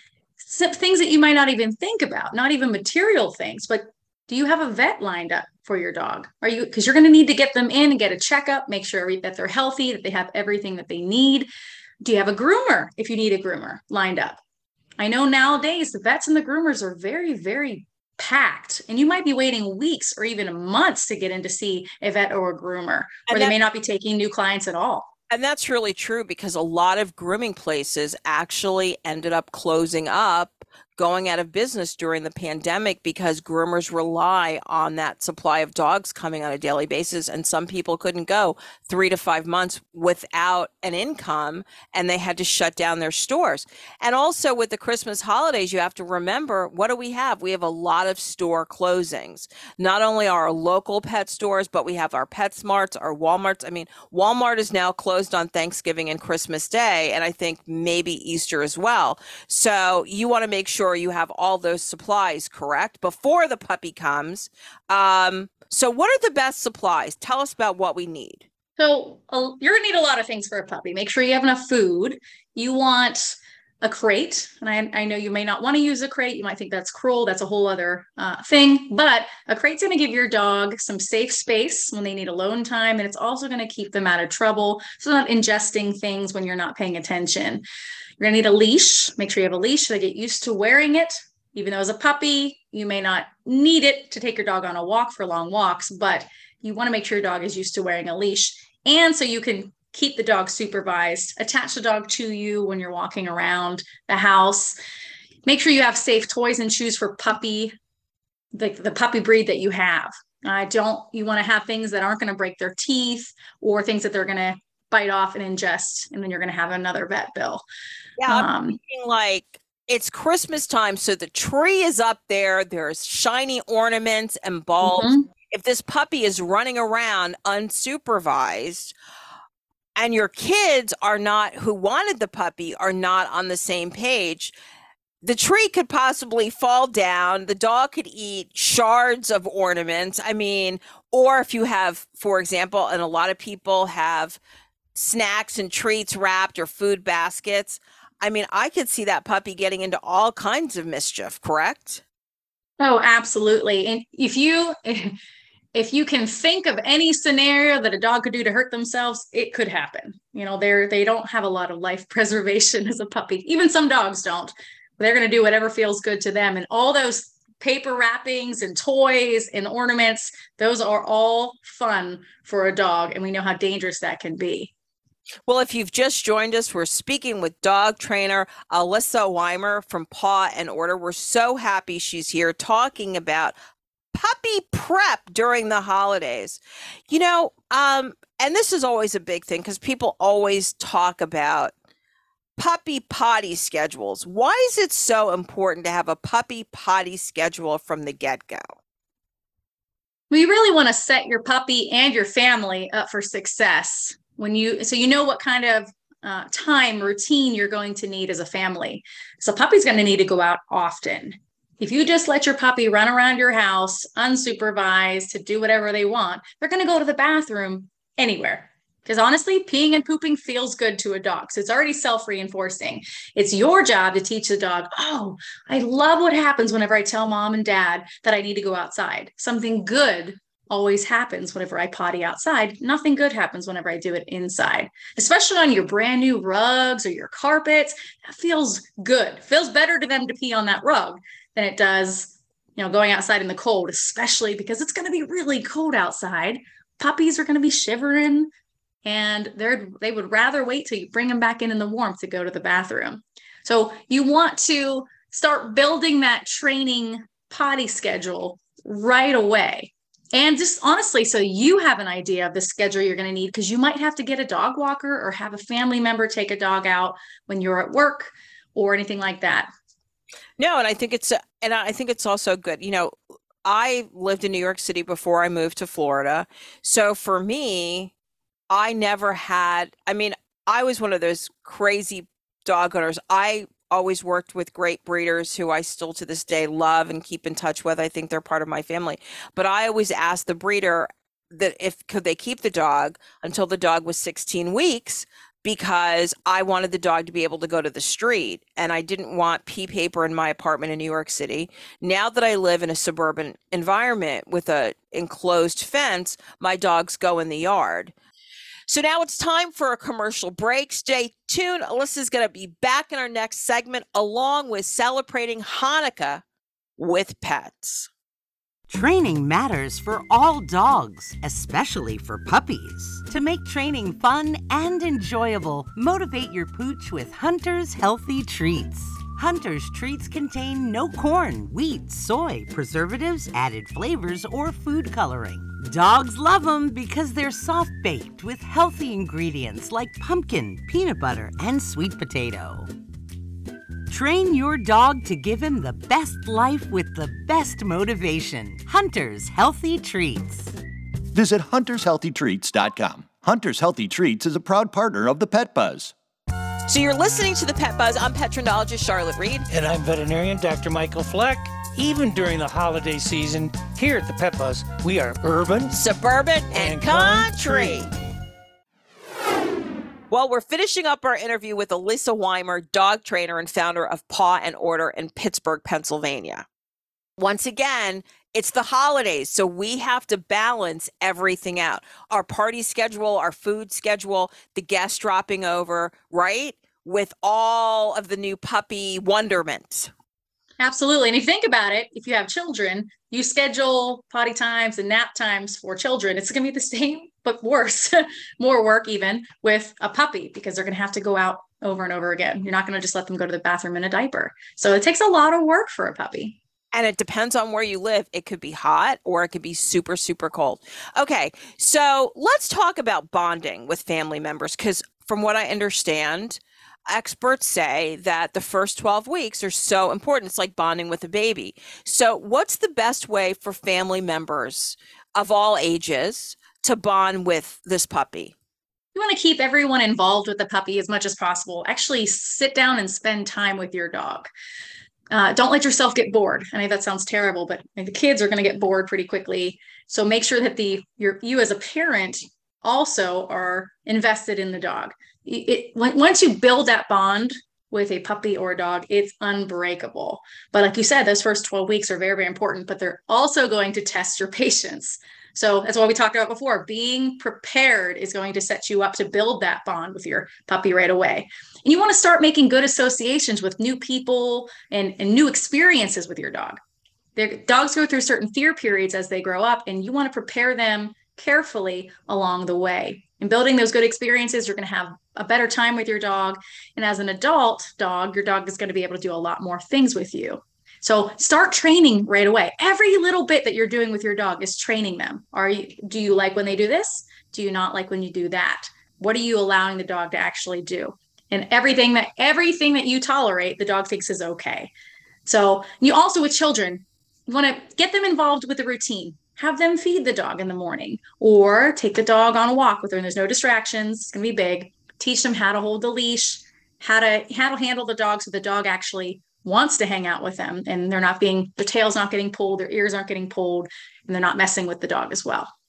things that you might not even think about, not even material things, but do you have a vet lined up for your dog? Are you because you're going to need to get them in and get a checkup, make sure that they're healthy, that they have everything that they need. Do you have a groomer if you need a groomer lined up? I know nowadays the vets and the groomers are very, very packed, and you might be waiting weeks or even months to get in to see a vet or a groomer, or they may not be taking new clients at all. And that's really true because a lot of grooming places actually ended up closing up going out of business during the pandemic because groomers rely on that supply of dogs coming on a daily basis. And some people couldn't go three to five months without an income and they had to shut down their stores. And also with the Christmas holidays, you have to remember what do we have? We have a lot of store closings, not only our local pet stores, but we have our PetSmarts, our Walmarts. I mean, Walmart is now closed on Thanksgiving and Christmas Day, and I think maybe Easter as well. So you want to make sure sure you have all those supplies correct before the puppy comes. Um, so, what are the best supplies? Tell us about what we need. So, uh, you're gonna need a lot of things for a puppy. Make sure you have enough food. You want a crate, and I, I know you may not want to use a crate. You might think that's cruel. That's a whole other uh, thing. But a crate's going to give your dog some safe space when they need alone time, and it's also going to keep them out of trouble. So, not ingesting things when you're not paying attention. You're going to need a leash. Make sure you have a leash so they get used to wearing it. Even though as a puppy, you may not need it to take your dog on a walk for long walks, but you want to make sure your dog is used to wearing a leash. And so you can keep the dog supervised, attach the dog to you when you're walking around the house. Make sure you have safe toys and shoes for puppy, the, the puppy breed that you have. I don't, you want to have things that aren't going to break their teeth or things that they're going to bite off and ingest, and then you're going to have another vet bill. Yeah, um, like it's Christmas time, so the tree is up there. There's shiny ornaments and bulbs. Mhm. If this puppy is running around unsupervised, and your kids are not who wanted the puppy are not on the same page, the tree could possibly fall down. The dog could eat shards of ornaments. I mean, or if you have, for example, and a lot of people have snacks and treats wrapped or food baskets. I mean, I could see that puppy getting into all kinds of mischief, correct? Oh, absolutely. And if you if you can think of any scenario that a dog could do to hurt themselves, it could happen. You know, they're they don't have a lot of life preservation as a puppy. Even some dogs don't. They're going to do whatever feels good to them and all those paper wrappings and toys and ornaments, those are all fun for a dog and we know how dangerous that can be. Well, if you've just joined us, we're speaking with dog trainer Elissa Weimer from Paw and Order. We're so happy she's here talking about puppy prep during the holidays. You know, um, and this is always a big thing because people always talk about puppy potty schedules. Why is it so important to have a puppy potty schedule from the get go? We really want to set your puppy and your family up for success when you so you know what kind of uh, time routine you're going to need as a family. So puppy's going to need to go out often. If you just let your puppy run around your house unsupervised to do whatever they want, they're going to go to the bathroom anywhere. Because honestly, peeing and pooping feels good to a dog. So it's already self reinforcing. It's your job to teach the dog, oh, I love what happens whenever I tell mom and dad that I need to go outside. Something good always happens whenever I potty outside. Nothing good happens whenever I do it inside, especially on your brand new rugs or your carpets. That feels good. Feels better to them to pee on that rug than it does, you know, going outside in the cold, especially because it's going to be really cold outside. Puppies are going to be shivering and they're they would rather wait till you bring them back in in the warmth to go to the bathroom. So you want to start building that training potty schedule right away and just honestly, so you have an idea of the schedule you're going to need because you might have to get a dog walker or have a family member take a dog out when you're at work or anything like that. No, and I think it's and I think it's also good. You know, I lived in New York City before I moved to Florida. So for me, I never had I mean, I was one of those crazy dog owners. I always worked with great breeders who I still to this day love and keep in touch with. I think they're part of my family. But I always asked the breeder that if could they keep the dog until the dog was 16 weeks because I wanted the dog to be able to go to the street and I didn't want pee paper in my apartment in New York City. Now that I live in a suburban environment with a enclosed fence, my dogs go in the yard. So now it's time for a commercial break. Stay tuned. Elissa's going to be back in our next segment along with celebrating Hanukkah with pets. Training matters for all dogs, especially for puppies. To make training fun and enjoyable, motivate your pooch with Hunter's Healthy Treats. Hunter's treats contain no corn, wheat, soy, preservatives, added flavors, or food coloring. Dogs love them because they're soft baked with healthy ingredients like pumpkin, peanut butter, and sweet potato. Train your dog to give him the best life with the best motivation. Hunter's Healthy Treats. Visit huntershealthytreats.com. Hunter's Healthy Treats is a proud partner of the Pet Buzz. So you're listening to the Pet Buzz. I'm petrendologist Charlotte Reed. And I'm veterinarian Dr. Michael Fleck. Even during the holiday season, here at the Pet Buzz, we are urban, suburban, and, and country. country. Well, we're finishing up our interview with Elissa Weimer, dog trainer and founder of Paw and Order in Pittsburgh, Pennsylvania. Once again, it's the holidays, so we have to balance everything out. Our party schedule, our food schedule, the guests dropping over, right? With all of the new puppy wonderment. Absolutely. And if you think about it, if you have children, you schedule potty times and nap times for children. It's going to be the same, but worse, more work even with a puppy because they're going to have to go out over and over again. You're not going to just let them go to the bathroom in a diaper. So it takes a lot of work for a puppy. And it depends on where you live. It could be hot or it could be super, super cold. Okay. So let's talk about bonding with family members because, from what I understand, experts say that the first 12 weeks are so important. It's like bonding with a baby. So, what's the best way for family members of all ages to bond with this puppy? You want to keep everyone involved with the puppy as much as possible. Actually, sit down and spend time with your dog. Uh, don't let yourself get bored. I know that sounds terrible, but the kids are going to get bored pretty quickly. So make sure that the your you as a parent also are invested in the dog. It, once you build that bond with a puppy or a dog, it's unbreakable. But like you said, those first 12 weeks are very, very important, but they're also going to test your patience. So that's what we talked about before. Being prepared is going to set you up to build that bond with your puppy right away. And you want to start making good associations with new people and, and new experiences with your dog. Their dogs go through certain fear periods as they grow up, and you want to prepare them carefully along the way. In building those good experiences, you're going to have a better time with your dog. And as an adult dog, your dog is going to be able to do a lot more things with you. So start training right away. Every little bit that you're doing with your dog is training them. Are you do you like when they do this? Do you not like when you do that? What are you allowing the dog to actually do? And everything that everything that you tolerate, the dog thinks is okay. So you also with children, you want to get them involved with the routine have them feed the dog in the morning or take the dog on a walk with her and there's no distractions it's to be big teach them how to hold the leash how to how to handle the dog so the dog actually wants to hang out with them and they're not being their tail's not getting pulled their ears aren't getting pulled and they're not messing with the dog as well